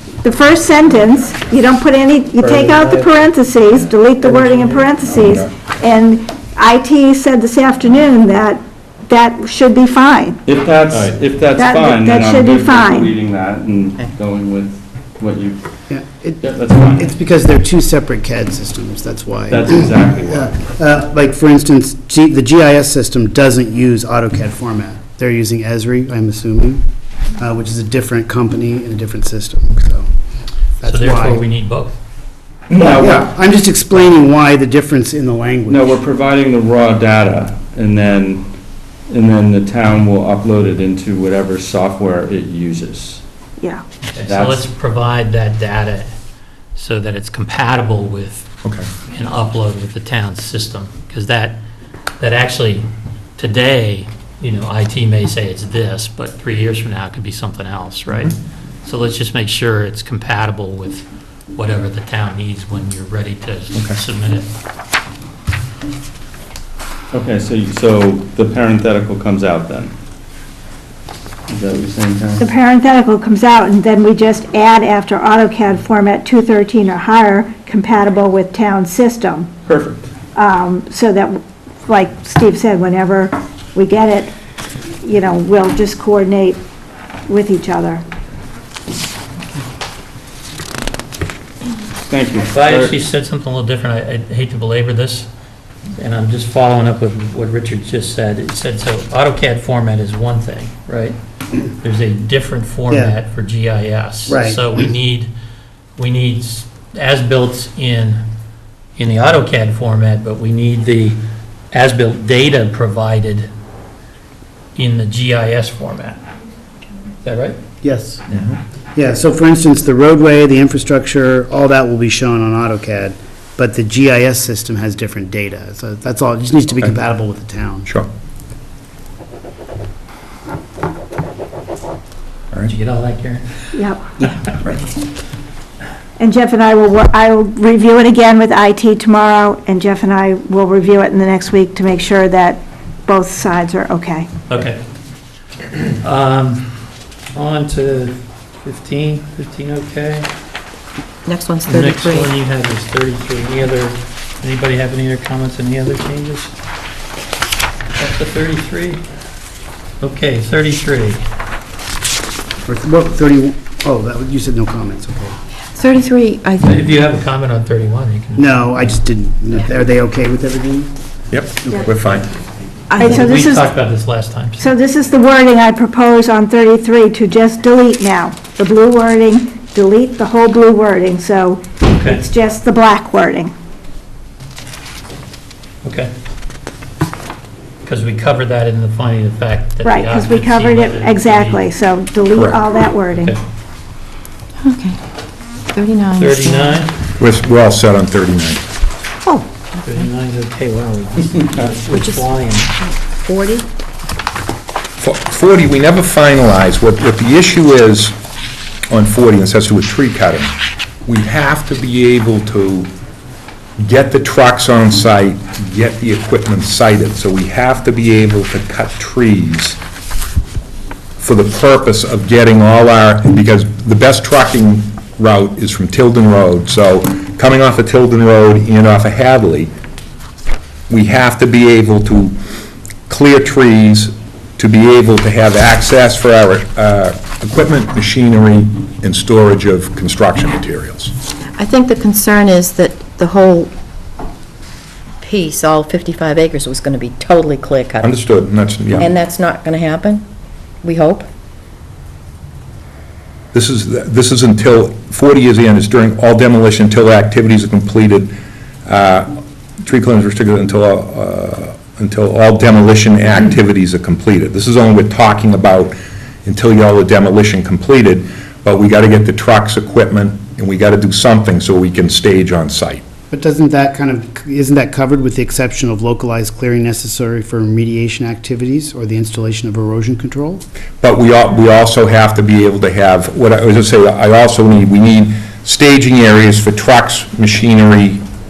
the first sentence, you don't put any, you take out the parentheses, delete the wording in parentheses, and IT said this afternoon that that should be fine. If that's, Alright. if that's That- fine, that then should I'm be good with fine. deleting that and going with what you, Yeah, it, yeah, that's fine. it's because they're two separate CAD systems, that's why. That's exactly Yeah, why. uh, Like, for instance, G- the GIS system doesn't use AutoCAD format. They're using Esri, I'm assuming, uh, which is a different company and a different system, so so that's therefore we why. need both. No, Yeah, we're, I'm just explaining why the difference in the language. no, we're providing the raw data, and then, and then the town will upload it into whatever software it uses. Yeah. Okay, So That's- let's provide that data so that it's compatible with Okay. and upload with the town's system, because that, that actually, today, you know, IT may say it's this, but three years from now, it could be something else, right? So let's just make sure it's compatible with whatever the town needs when you're ready to submit it. Okay, so, you- so the parenthetical comes out then? Is that what you're saying, The Karen? parenthetical comes out, and then we just add after AutoCAD format 213 or higher, compatible with town system. Perfect. um, so that, like Steve said, whenever we get it, you know, we'll just coordinate with each other. Thank you. Well, I actually said something a little different. I I hate to belabor this, and I'm just following up with what Richard just said. It said, so AutoCAD format is one thing, right? There's a different format for GIS. Right. So we need, we need s- as-built in, in the AutoCAD format, but we need the as-built data provided in the GIS format. Is that right? Yes. Mhm. Yeah, so for instance, the roadway, the infrastructure, all that will be shown on AutoCAD, but the GIS system has different data, so that's all, it just needs to be Okay. compatible with the town. Sure. Did you get all that, Karen? Yep. And Jeff and I will, wor- I will review it again with IT tomorrow, and Jeff and I will review it in the next week to make sure that both sides are okay. Okay. Um, On to 15, 15 okay. Next one's The next 33. one you have is 33. Any other, anybody have any other comments, any other changes? That's the 33? Okay, 33. Or, well, 31, oh, that, you said no comments, okay. 33, I think, If you have a comment on 31, you can. No, I just didn't, are they okay with everything? Yeah. Yep, we're fine. Right, I so think, We this is- talked about this last time. So this is the wording I propose on 33 to just delete now. The blue wording, delete the whole blue wording, so Okay, it's just the black wording. okay. Because we covered that in the finding of fact. that the Right, because we occupancy covered whether it, be- exactly, so delete Correct. all that wording. Okay. okay. 39. 39? We're, we're all set on 39. 39 is okay, wow, we just- we're Which is- flying. 40? Fo- 40, we never finalize what, what the issue is on 40, and this has to do with tree cutting. We have to be able to get the trucks on site, get the equipment sited, so we have to be able to cut trees for the purpose of getting all our, because the best trucking route is from Tilden Road, so coming off of Tilden Road and off of Hadley, we have to be able to clear trees, to be able to have access for our uh, equipment, machinery, and storage of construction materials. I think the concern is that the whole piece, all 55 acres, was going to be totally clear cut. Understood, and that's, And yeah. that's not going to happen, we hope. This is, this is until, 40 years in, it's during all demolition until activities are completed. Uh, Tree clearing is restricted until, uh, until all demolition activities are completed. This is only we're talking about until y'all the demolition completed, but we got to get the trucks, equipment, and we got to do something so we can stage on site. But doesn't that kind of, isn't that covered with the exception of localized clearing necessary for remediation activities or the installation of erosion control? But we al, we also have to be able to have, what I was gonna say, I also need, we need staging areas for trucks, machinery,